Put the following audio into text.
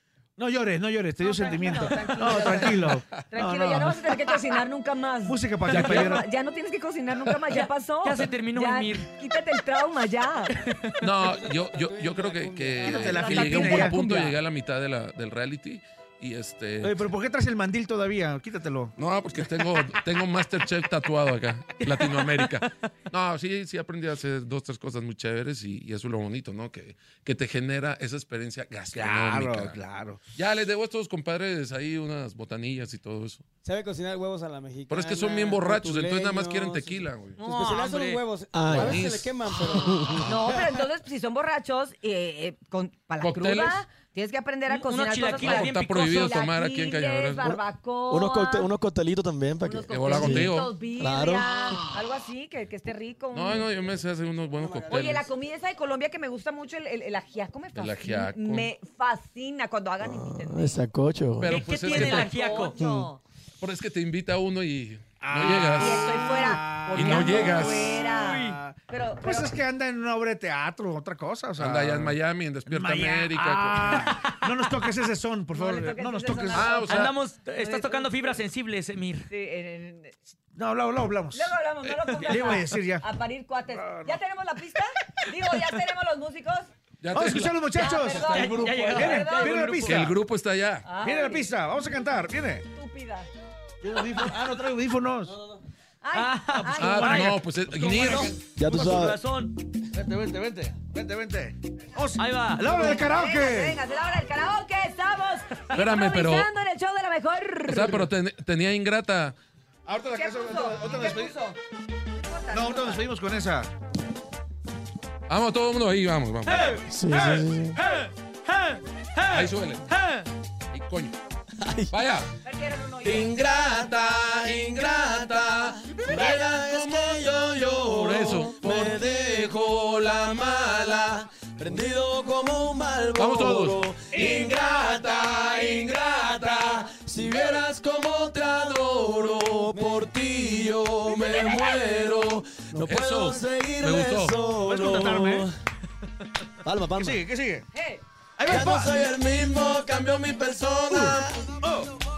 No llores, no llores, te dio No, tranquilo, sentimiento. tranquilo, no, Pues, tranquilo. Tranquilo, ya no vas a tener que cocinar nunca más. Música para Ya, que te no- ya no tienes que cocinar nunca más, ya pasó. ya se terminó, Ya, Emir. Quítate el trauma ya. No, yo, yo, yo creo que, que, Quítate la que llegué a un gelatina buen ya, punto, cumbia. llegué a la mitad de la- del reality y este... Oye, pero ¿por qué traes el mandil todavía? Quítatelo. No, porque tengo, tengo Masterchef tatuado acá, Latinoamérica. No, sí, sí aprendí a hacer dos, tres cosas muy chéveres y, y eso es lo bonito, ¿no? Que, que te genera esa experiencia gastronómica. Claro, claro. Ya les debo a estos compadres ahí unas botanillas y todo eso. Sabe cocinar huevos a la mexicana. Pero es que son bien borrachos, entonces nada más quieren portuleños. tequila, güey. Su especialidad son los hombre. huevos. Ay. a veces se le Anís. queman, pero. No, pero entonces, si son borrachos, eh, eh, con, para la ¿Cócteles? cruda, Tienes que aprender a Un- cocinar unos cosas chilaquiles para- bien Está prohibido picosos. tomar aquí en Cañaveral. barbacoa, Unos, cocte- unos coctelitos también para unos que. Que bola coctelitos, contigo. birria, Claro. algo así, que, que esté rico. un- No, no, yo me sé hacer unos buenos cócteles. Oye, la comida esa de Colombia que me gusta mucho, el, el, el ajiaco me fascina. ajiaco. Me fascina cuando hagan inviten. Ah, sacocho. Pero ¿Qué- pues qué es tiene que el te- ajiaco? Coño. Pero es que te invita uno y Ah, no Y llegas. estoy fuera. porque Ah. Y no ando llegas. fuera. Pero, Pues pero- es que anda en una obra de teatro, otra cosa. O sea, Anda Ah. allá en Miami, en en Despierta Maya- América. Ah, no nos toques ese son, por No favor. le No, toques nos ese toques. son a- Ah, o sea- Andamos, estás tocando fibras sensibles, Emir. Sí, en- en- No, luego, luego hablamos. Luego hablamos, no lo pongas le iba a a- decir ya. A parir cuates. ¿Ya tenemos la pista? Digo, ¿ya tenemos los músicos? Ya Oh, Vamos a te- escuchar a los muchachos. perdón. Ya- ya llegaron, ya Viene, llegó viene el la grupo. que pista. el grupo está allá. Ah, Ay, Viene la pista, vamos a cantar, viene. Estúpida. Ah, no traigo audífonos. Ay, Ah, pues, ay, Ah, Vaya. no, pues es- ¿Cómo ni- no? Ya tú Con su sabes. razón. Vente, vente, vente. Vente, vente. Vamos. Ahí va. La hora del karaoke. Venga, venga, es la hora del karaoke. Estamos Espérame, pero- improvisando en el show de la mejor. O sea, pero ten- tenía ingrata. Ah, Ahorita la ¿Qué casa, puso? otra, otra ¿Qué despedi- puso? No, ahorita nos despedimos con esa. Vamos, todo el mundo ahí, vamos, vamos. Sí, sí, sí, sí. Ahí súbele. Ahí, coño. Vaya. Perdieron uno y- Ingrata, ingrata, verás como yo lloro. Por eso, por- Oh, Me dejo la mala, prendido como un malboro. Vamos todos. Ingrata, ingrata, si vieras como te adoro. Por ti yo me muero, no puedo Eso, seguir me gustó. ¿Puedes solo. contratarme? Palma, ¿Qué palma. sigue? ¿Qué sigue? Eh, Ahí va, oh, Ya no pa- soy el mismo, cambió mi persona. Oh,